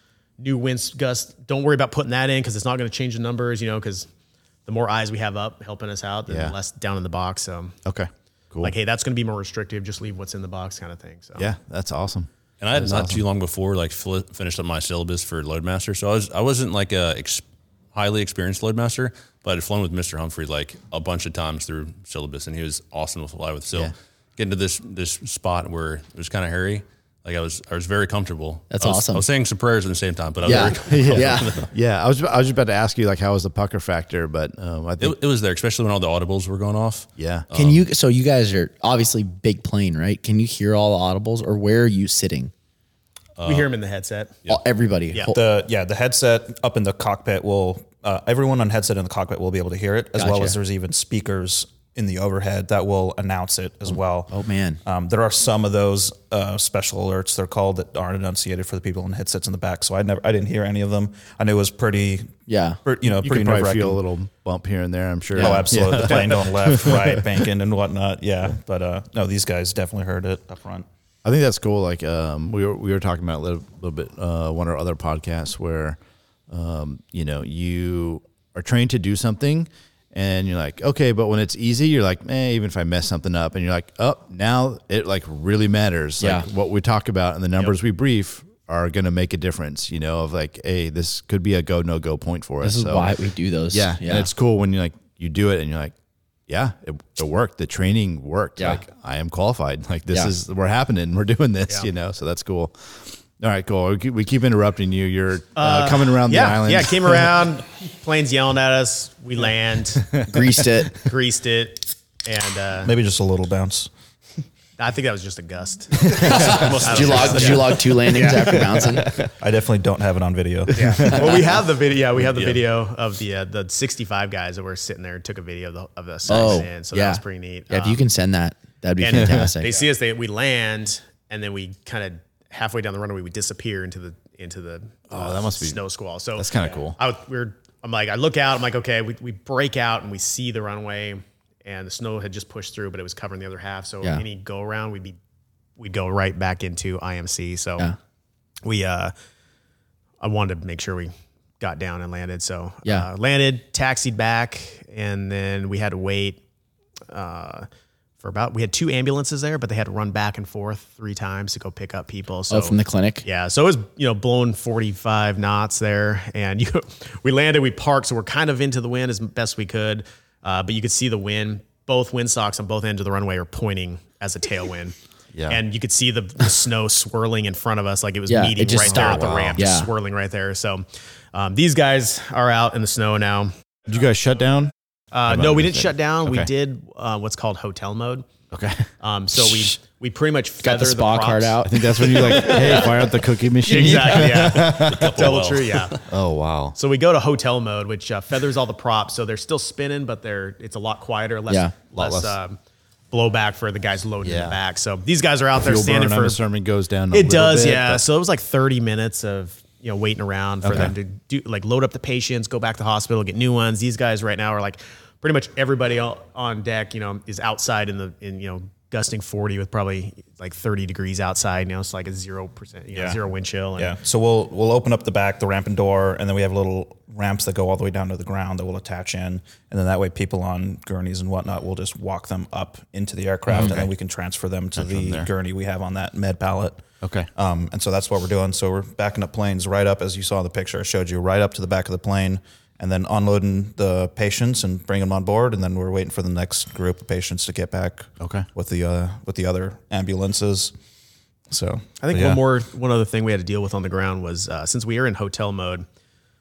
new wind gust. Don't worry about putting that in because it's not going to change the numbers. You know, because the more eyes we have up helping us out, the Yeah. less down in the box. So Okay, cool. like, hey, that's going to be more restrictive. Just leave what's in the box, kind of thing. So yeah, that's awesome. And I had not too long before like fli finished up my syllabus for Loadmaster, so I was I wasn't like a ex- highly experienced Loadmaster, but I'd flown with Mr. Humphrey like a bunch of times through syllabus, and he was awesome to fly with. So getting to this this spot where it was kind of hairy, like I was I was very comfortable. That's I was- awesome. I was saying some prayers at the same time, but I was very Yeah. comfortable. yeah. Yeah, I was I was just about to ask you like how was the pucker factor, but um, I think It, it was there, especially when all the audibles were going off. yeah. Can you? So you guys are obviously big plane, right? Can you hear all the audibles, or where are you sitting? we hear them in the headset. All, everybody. Yeah. The yeah, the headset up in the cockpit will uh, everyone on headset in the cockpit will be able to hear it, as well Gotcha. as there's even speakers in the overhead that will announce it as well. oh man. Uh, Um, there are some of those uh, special alerts they're called that aren't enunciated for the people in headsets in the back. So I never, I didn't hear any of them. I knew it was pretty, Yeah. per- you know, you pretty could probably nerve feel a wracking. little bump here and there. I'm sure. Oh, absolutely. The plane going left, right, banking and whatnot. Yeah, but uh, no, these guys definitely heard it up front. I think that's cool. Like um, we were we were talking about a little, little bit uh, one of our other podcasts where um, you know you are trained to do something and you're like okay, but when it's easy, you're like eh, even if I mess something up, and you're like oh now it like really matters. Like Yeah. what we talk about and the numbers we brief are going to make a difference. You know of like hey, this could be a go no go point for us. This is So- why we do those. yeah, Yeah. and it's cool when you like you do it and you're like, yeah, it, it worked. The training worked. Yeah. Like I am qualified. Like this Yeah. is we're happening. We're doing this. You know, so that's cool. All right, cool. We keep, we keep interrupting you. You're uh, coming around the Yeah, island. yeah, came around, planes yelling at us. We land, greased it. greased it, and uh, Maybe just a little bounce. I think that was just a gust. Did you log? Did you log two landings after bouncing? I definitely don't have it on video. well, we have the video. Yeah, we have the video of the uh, the 65 guys that were sitting there and took a video of the of the Oh, section. so that was pretty neat. Yeah, if you Um, can send that, that'd be and fantastic. They see us. They we land, and then we kind of halfway down the runway, we disappear into the into the oh, that must be- snow squall. So that's kinda cool. I would- we we're I'm like I look out. I'm like okay, we we break out and we see the runway, and the snow had just pushed through, but it was covering the other half. So Yeah. any go around, we'd be we'd go right back into IMC. So Yeah. we uh I wanted to make sure we got down and landed. So Yeah. uh, landed, taxied back, and then we had to wait uh, for about. We had two ambulances there, but they had to run back and forth three times to go pick up people. So oh, from the clinic. yeah, so it was you know blowing forty five knots there, and you we landed, we parked, so we're kind of into the wind as best we could, uh, but you could see the wind. Both windsocks on both ends of the runway are pointing as a tailwind. Yeah. And you could see the, the snow swirling in front of us, like it was Yeah, meeting it just right there at stopped. the Wow. ramp, just Yeah. swirling right there. So um, these guys are out in the snow now. Did you guys shut down? Uh, about no, we didn't anything? shut down. We Okay. did uh, what's called hotel mode. Okay. Um, so we we pretty much Got feather the spa props. card out. I think that's when you like, hey, fire up the cookie machine. Exactly. Yeah. Double well. true. Yeah. Oh wow. So we go to hotel mode, which uh, feathers all the props. So they're still spinning, but they're it's a lot quieter, less Yeah, a lot less. less, Um, blowback for the guys loading in Yeah. the back. So these guys are out there Fuel standing burn. I'm for assuming goes down. a it little does, bit, yeah. but- So it was like 30 minutes of you know waiting around for them to do like load up the patients, go back to the hospital, get new ones. These guys right now are like pretty much everybody o- on deck. You know, is outside in the in you know gusting 40 with probably like 30 degrees outside. You know, it's like a zero percent, you know, Yeah. zero wind chill. And Yeah. So we'll we'll open up the back, the rampant door, and then we have little ramps that go all the way down to the ground that we'll attach in, and then that way people on gurneys and whatnot will just walk them up into the aircraft, and then we can transfer them to the gurney we have on that med pallet. Okay. Um, and so that's what we're doing. So we're backing up planes right up, as you saw in the picture I showed you, right up to the back of the plane, and then unloading the patients and bringing them on board, and then we're waiting for the next group of patients to get back. Okay. With the uh, with the other ambulances. So I think yeah. one more, one other thing we had to deal with on the ground was uh, since we were in hotel mode,